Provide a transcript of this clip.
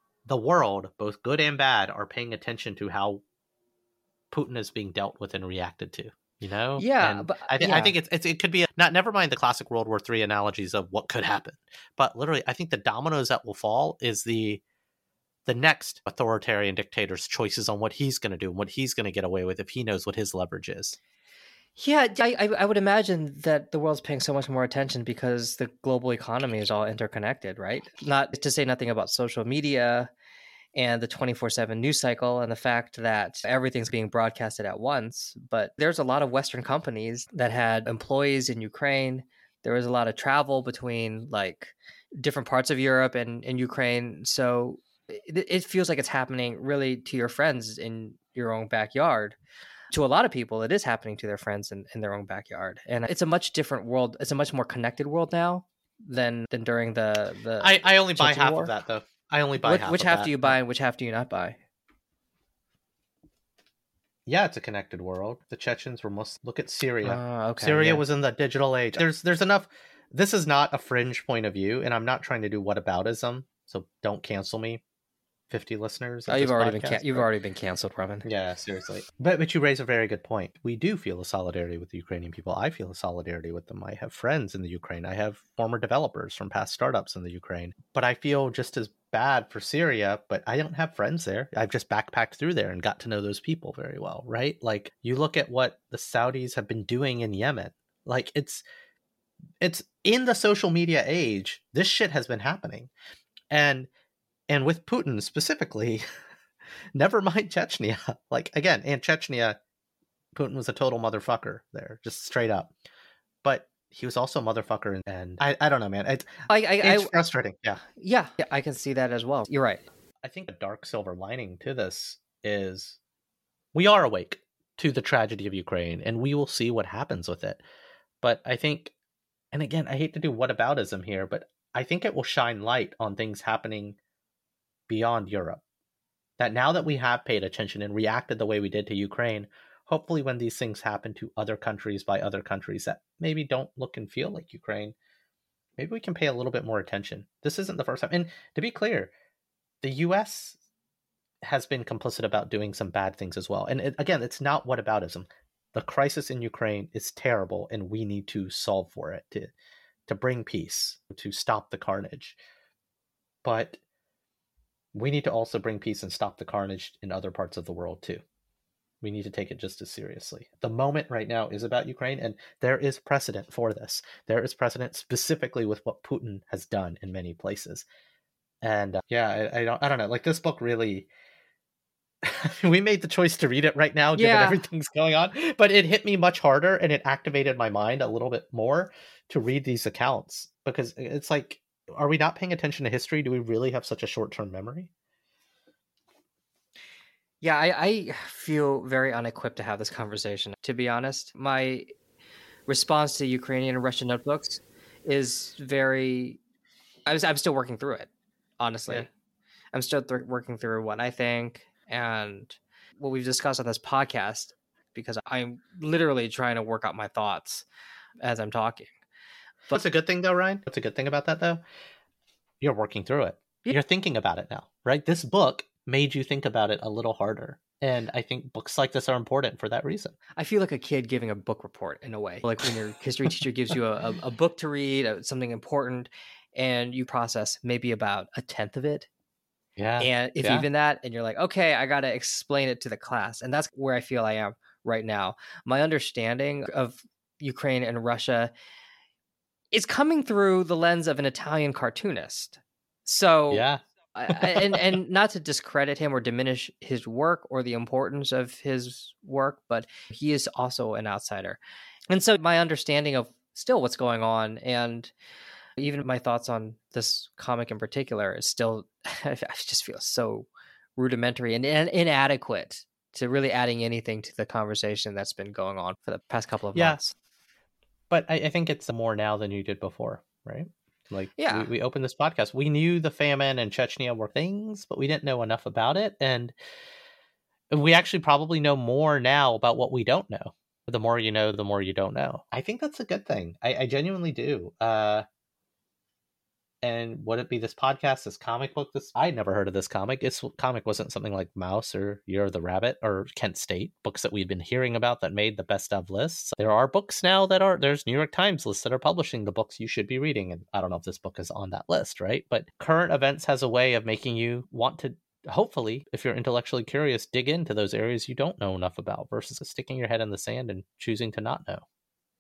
the world, both good and bad, are paying attention to how Putin is being dealt with and reacted to. You know, Yeah, And but- I, th- yeah. I think it's, it's it could be a, not. Never mind the classic World War Three analogies of what could happen, but literally, I think the dominoes that will fall is the the next authoritarian dictator's choices on what he's going to do and what he's going to get away with if he knows what his leverage is. Yeah, I, I would imagine that the world's paying so much more attention because the global economy is all interconnected, right? Not to say nothing about social media and the 24/7 news cycle and the fact that everything's being broadcasted at once, but there's a lot of western companies that had employees in Ukraine. There was a lot of travel between like different parts of Europe and, and Ukraine. So it, it feels like it's happening really to your friends in your own backyard to a lot of people, it is happening to their friends in, in their own backyard, and it's a much different world. It's a much more connected world now than than during the the. I, I only buy half War? of that though. I only buy which, half. which of half that. do you buy and which half do you not buy? Yeah, it's a connected world. The Chechens were most. Look at Syria. Ah, okay, Syria yeah. was in the digital age. There's there's enough. This is not a fringe point of view, and I'm not trying to do whataboutism. So don't cancel me, fifty listeners. Oh, you've already been podcast, can- you've already been canceled, Roman. Yeah, seriously. But but you raise a very good point. We do feel a solidarity with the Ukrainian people. I feel a solidarity with them. I have friends in the Ukraine. I have former developers from past startups in the Ukraine. But I feel just as bad for Syria, but I don't have friends there. I've just backpacked through there and got to know those people very well, right? Like you look at what the Saudis have been doing in Yemen. Like it's it's in the social media age, this shit has been happening. And and with Putin specifically, never mind Chechnya. Like again, and Chechnya, Putin was a total motherfucker there, just straight up. But he was also a motherfucker, and, and I, I don't know, man. It's, I, I, it's I frustrating. Yeah, yeah, yeah, I can see that as well. You're right. I think a dark silver lining to this is we are awake to the tragedy of Ukraine, and we will see what happens with it. But I think, and again, I hate to do whataboutism here, but I think it will shine light on things happening beyond Europe. That now that we have paid attention and reacted the way we did to Ukraine, hopefully when these things happen to other countries by other countries that maybe don't look and feel like Ukraine, maybe we can pay a little bit more attention. This isn't the first time. And to be clear, the US has been complicit about doing some bad things as well. And it, again, it's not whataboutism. The crisis in Ukraine is terrible and we need to solve for it to to bring peace, to stop the carnage. But we need to also bring peace and stop the carnage in other parts of the world too. We need to take it just as seriously. The moment right now is about Ukraine, and there is precedent for this. There is precedent specifically with what Putin has done in many places. And uh, yeah, I, I don't, I don't know. Like this book really, we made the choice to read it right now, given Yeah. everything's going on. But it hit me much harder, and it activated my mind a little bit more to read these accounts because it's like, are we not paying attention to history? Do we really have such a short-term memory? Yeah, I, I feel very unequipped to have this conversation. To be honest, my response to Ukrainian and Russian notebooks is very. I was, I'm still working through it, honestly. Yeah. I'm still th- working through what I think and what we've discussed on this podcast because I'm literally trying to work out my thoughts as I'm talking. What's a good thing though, Ryan? What's a good thing about that though? You're working through it. Yeah. You're thinking about it now, right? This book made you think about it a little harder. And I think books like this are important for that reason. I feel like a kid giving a book report in a way, like when your history teacher gives you a, a, a book to read, uh, something important, and you process maybe about a tenth of it. Yeah. and if yeah. even that, and you're like, okay, I got to explain it to the class. And that's where I feel I am right now. My understanding of Ukraine and Russia is coming through the lens of an Italian cartoonist. So, yeah. And and not to discredit him or diminish his work or the importance of his work, but he is also an outsider. And so my understanding of still what's going on and even my thoughts on this comic in particular is still I just feel so rudimentary and, and inadequate to really adding anything to the conversation that's been going on for the past couple of Yeah. months. But I, I think it's more now than you did before, right? Like, Yeah. we, we opened this podcast. We knew the famine and Chechnya were things, but we didn't know enough about it. And we actually probably know more now about what we don't know. The more you know, the more you don't know. I think that's a good thing. I, I genuinely do. Uh, and would it be this podcast, this comic book? This I never heard of this comic. This comic wasn't something like Maus or Year of the Rabbit or Kent State books that we've been hearing about that made the best of lists. There are books now that are there's New York Times lists that are publishing the books you should be reading, and I don't know if this book is on that list, right? But current events has a way of making you want to. Hopefully, if you're intellectually curious, dig into those areas you don't know enough about versus sticking your head in the sand and choosing to not know.